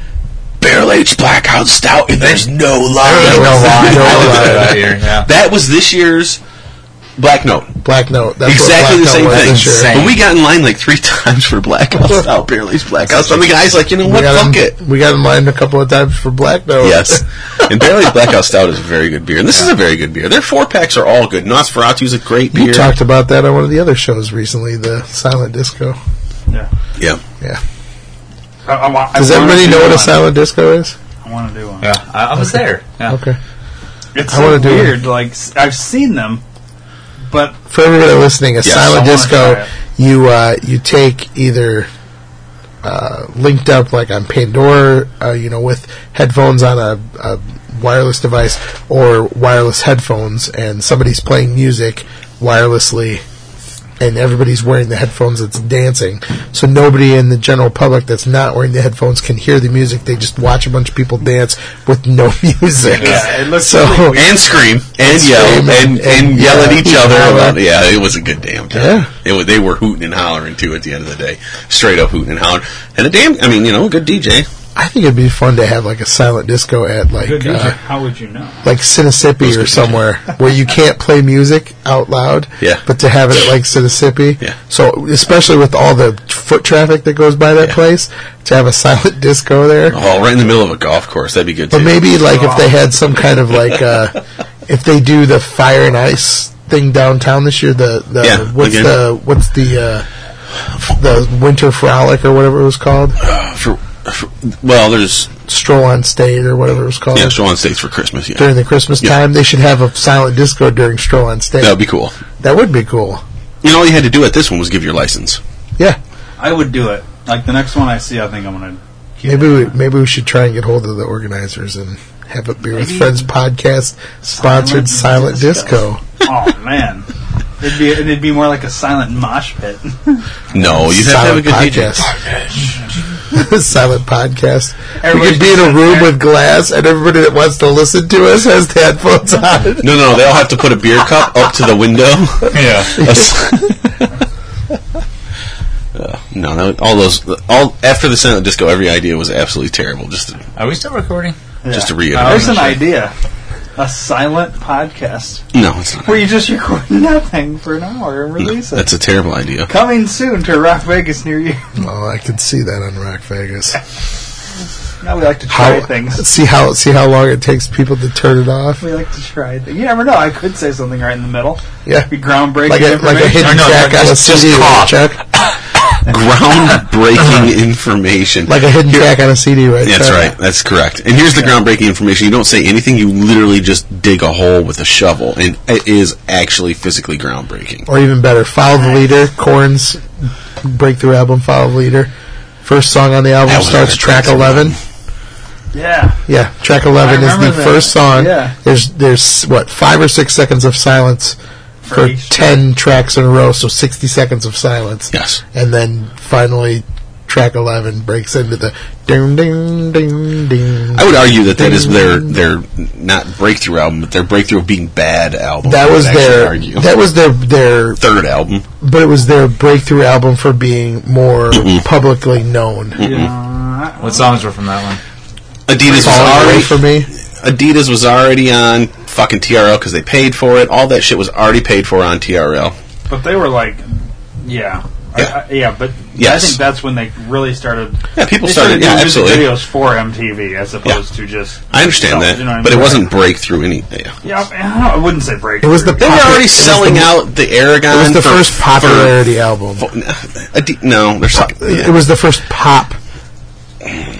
barrel aged blackout stout, and there's no line. There's no line, no I looked at line. it. That year, yeah. That was this year's Black Note. Black Note. That's exactly what Black the same Note was thing. this year. Insane. But we got in line like three times for Black Ops. Out barely Black Ops. And the guy's like, you know We what? got Fuck in- it. We got in line a couple of times for Black Note. Yes. And Barely Black Ops Stout is a very good beer. And this is a very good beer. Their four packs are all good. Nosferatu is a great You beer. talked about that on one of the other shows recently, the Silent Disco. Yeah. yeah. Yeah. I, I, wa- I Does wanna everybody do know what a one. silent disco is? I want to do one. Yeah, I, I was there. Yeah. Okay. It's I so wanna do weird. Like s- I've seen them, but For everybody listening, a Yes. silent I wanna try disco, it. you uh, you take either uh, linked up like on Pandora, uh, you know, with headphones on a, a wireless device or wireless headphones, and somebody's playing music wirelessly. And everybody's wearing the headphones that's dancing. So nobody in the general public that's not wearing the headphones can hear the music. They just watch a bunch of people dance with no music. Yeah, it looks so, really And scream. And yell. scream And, and, Oh, and- and yell at yell. each other. Holler. about- yeah, it was a good damn time. Yeah. It wa- they were hooting and hollering too at the end of the day. Straight up hooting and hollering. And a damn, I mean, you know, a good DJ. I think it'd be fun to have like a silent disco at like good music. uh, How would you know? like Cinecippy or somewhere where you can't play music out loud. Yeah. But to have it at like Cinecippy. Yeah. So especially with all the foot traffic that goes by that Yeah. place, to have a silent disco there. Oh, right in the middle of a golf course. That'd be good too. But maybe like if they had some kind of like uh, if they do the fire and ice thing downtown this year, the, the Yeah, what's again. the what's the uh, the winter frolic or whatever it was called, Uh, for, for, well, there's stroll on state or whatever it was called. yeah, show on states for Christmas. Yeah, during the Christmas Yeah. time. They should have a silent disco during stroll on stage. that would be cool. that would be cool. And all you had to do at this one was give your license. Yeah, I would do it. Like the next one I see, I think I'm gonna. keep maybe it. we, maybe we should try and get hold of the organizers and have a beer with Maybe friends podcast sponsored silent, Silent disco. oh man, it'd be it'd be more like a silent mosh pit. No, you have to have a silent good DJ. podcast. silent podcast. we Everybody's could be in a just room sitting with glass, and everybody that wants to listen to us has the headphones on. No, no, they all have to put a beer cup up to the window. Yeah. Uh, no, that, would- all those all after the Senate disco, every idea was absolutely terrible. Just to, Are we still recording? Just to Yeah. reiterate. There's an idea. A silent podcast no, it's not. where you just record nothing for an hour and release it. That's a terrible idea. Coming soon to Rock Vegas near you. Oh, I can see that on Rock Vegas. Now we like to try How, things. see how see how long it takes people to turn it off. We like to try things. You never know. I could say something right in the middle. Yeah. Be groundbreaking. like a, like a information. hidden track on a CD. right, Chuck? Groundbreaking information. Like a hidden track on a CD, right? That's Chuck? right. That's correct. And here's the groundbreaking information. You don't say anything. You literally just dig a hole with a shovel, and it is actually physically groundbreaking. Or even better, Follow the Leader, Korn's breakthrough album, Follow the Leader. First song on the album That was starts our track breakthrough 11. Yeah. Yeah, track 11 is the remember that. first song. Yeah. There's, there's, what, five or six seconds of silence for 10 tracks in a row, so 60 seconds of silence. Yes. And then finally, track 11 breaks into the ding, ding, ding, ding. I would argue that that is their their not breakthrough album, but their breakthrough of being bad album. That I would was actually their- argue. that was their- their third album. But it was their breakthrough album for being more Mm-hmm. publicly known. What songs were from that one? Adidas was Falling Away already for me. Adidas was already on fucking TRL because they paid for it. All that shit was already paid for on TRL. But they were like, yeah. Yeah, I, I, yeah but Yes. I think that's when they really started. Yeah, people they started- yeah, doing music absolutely. videos for MTV as opposed to just. I understand No, that, you know what I but it mean? wasn't breakthrough anything. Yeah. Yeah, I I wouldn't say break. It was the They were popu- already it was selling the- out the Aragon. It was the for- first popularity album. for- Adi- no, there's It was the first pop.